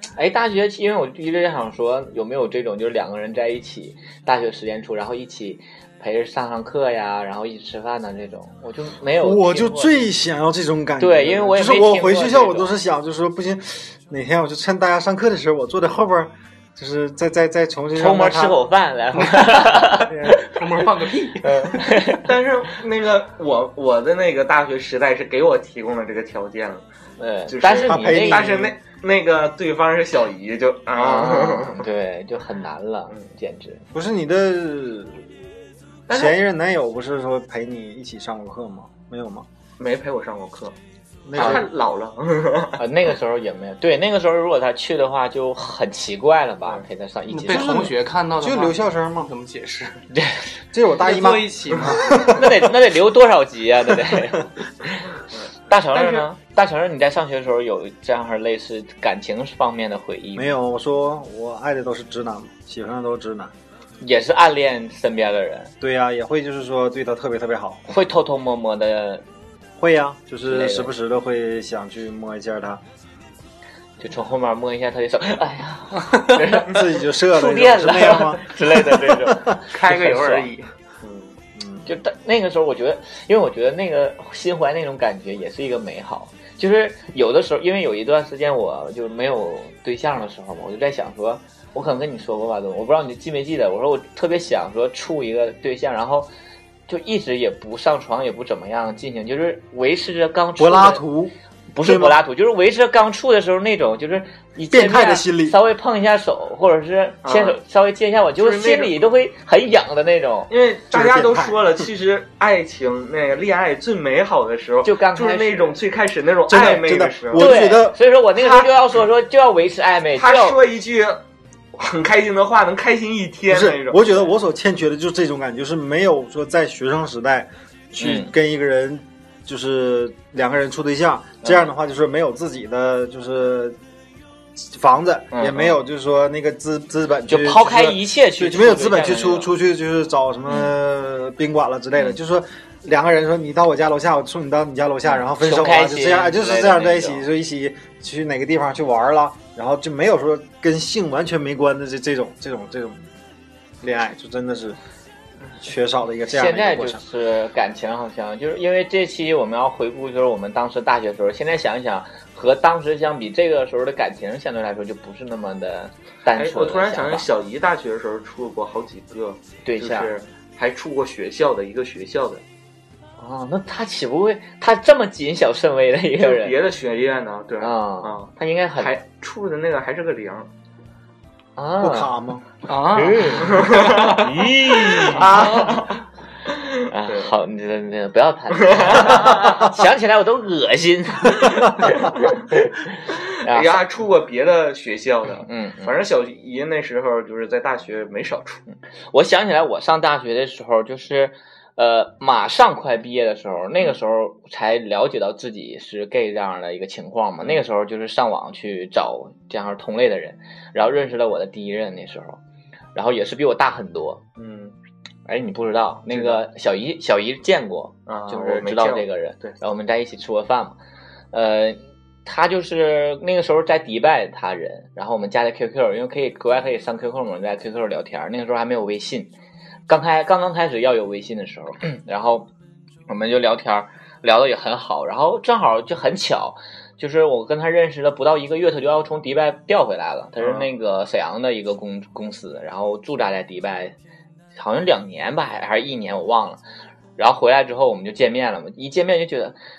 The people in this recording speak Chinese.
哎，大学因为我一直想说，有没有这种就是两个人在一起，大学时间处，然后一起陪着上上课呀，然后一起吃饭呐这种，我就 没有听过。我就最想要这种感觉。对因为我也就是没我听回过学校，这我都种是想，就是说不行，哪天我就趁大家上课的时候，我坐在后边儿，就是再再再重新偷让摸大吃家口饭，然后 偷摸放个屁， 但是那个我我的那个大学时代是给我提供了这个条件了，呃就，是但是嗯他你那个陪你但是那那个对方是小姨，就啊， 啊，对，就很难了，嗯简直。不是你的前一任男友不是说陪你一起上过课吗？没有吗？ 没陪我上过课，那他太个老了。啊，那个时候也没有对，那个时候如果他去的话就很奇怪了嗯吧？陪他上一起被上同学看到的话就留校生嘛，怎么解释？这是我 大姨妈坐。一起吗？那得那得留多少集啊？那 得。大成儿呢？大成儿，你在上学的时候有这样类似感情方面的回忆吗没？有，我说我爱的都是直男，喜欢的都是直男。也是暗恋身边的人，对呀、也会就是说对他特别特别好，会偷偷摸摸的会呀、就类是的时不时的会想去摸一下它，就从后面摸一下他的手，哎 呀，自己就 射触了，电是了那样吗？之类的这种。开个油 而已。嗯嗯，就但那个时候，我觉得，因为我觉得那个心怀那种感觉也是一个美好。就是有的时候，因为有一段时间我就没有对象的时候嘛，我就在想说，我可能跟你说过吧，都我不知道你记没记得，我说我特别想说处一个对象，然后就一直也不上床，也不怎么样进行，就是维持着刚处柏拉的图不是对吗柏拉图，就是维持刚处的时候那种，就是一见面变态的心理稍微碰一下手，或者是牵手、啊稍微接一下我，就是就是那心种里都会很痒的那种。因为大家都说了，其实爱情那个恋爱最美好的时候，就刚开就是始那种最开始那种真的暧昧真的时我候。对，觉得所以说我那个时候就要说说就要维持暧昧，就他要说一句很开心的话，能开心一不天那是，种。我觉得我所欠缺的就是这种感觉，就是没有说在学生时代去嗯跟一个人，就是两个人处对象，这样的话就是没有自己的就是房子，嗯也没有就是说那个资资本去就抛开就是一切去对，处就对没有象资本去的那出种出去，就是找什么宾馆了之类的。嗯就是说，两个人说你到我家楼下，我送你到你家楼下，然后分手穷开啊，心就这样，之就类的是这样在一那起，种就一起去哪个地方去玩了，然后就没有说跟性完全没关的这这种这种这种恋爱，就真的是缺少了一个这样的现在一个就过程。是感情，好像就是因为这期我们要回顾，就是我们当时大学时候，现在想一想，和当时相比，这个时候的感情相对来说就不是那么的单哎，纯我的突然想想起法小姨大学的时候处过好几个对就象。是还处过学校的一个学校的，哦，那他岂不会他这么谨小慎微的一就个是别人的学院呢，对啊啊？嗯他应该很还处的那个还是个零啊不卡吗？啊，咦啊！啊，好，你这你这不要 谈，想起来我都恶 心。人啊，哎家还处过别的学校的，嗯，反正小姨那时候就是在大学没少处，我想起来，我上大学的时候，就是呃，马上快毕业的时候，那个时候才了解到自己是 gay 这样的一个情况嘛。那个时候就是上网去找这样同类的人，然后认识了我的第一任，那时候，然后也是比我大很多。嗯哎，你不知道那个小姨，小姨见过，啊，就是我没知道见这过个人，对然后我们在一起吃过饭嘛，呃，他就是那个时候在迪拜他人，然后我们加的 QQ，因为可以国外可以上 QQ 嘛，我们在 QQ 聊天儿，那个时候还没有微信，刚开刚刚开始要有微信的时候， 然后我们就聊天儿，聊的也很好，然后正好就很巧。就是我跟他认识了不到一个月，他就要从迪拜调回来了。他是嗯那个沈阳的一个公公司，然后驻扎在迪拜，好像两年吧，还还是一年，我忘了。然后回来之后我们就见面了嘛，一见面就觉得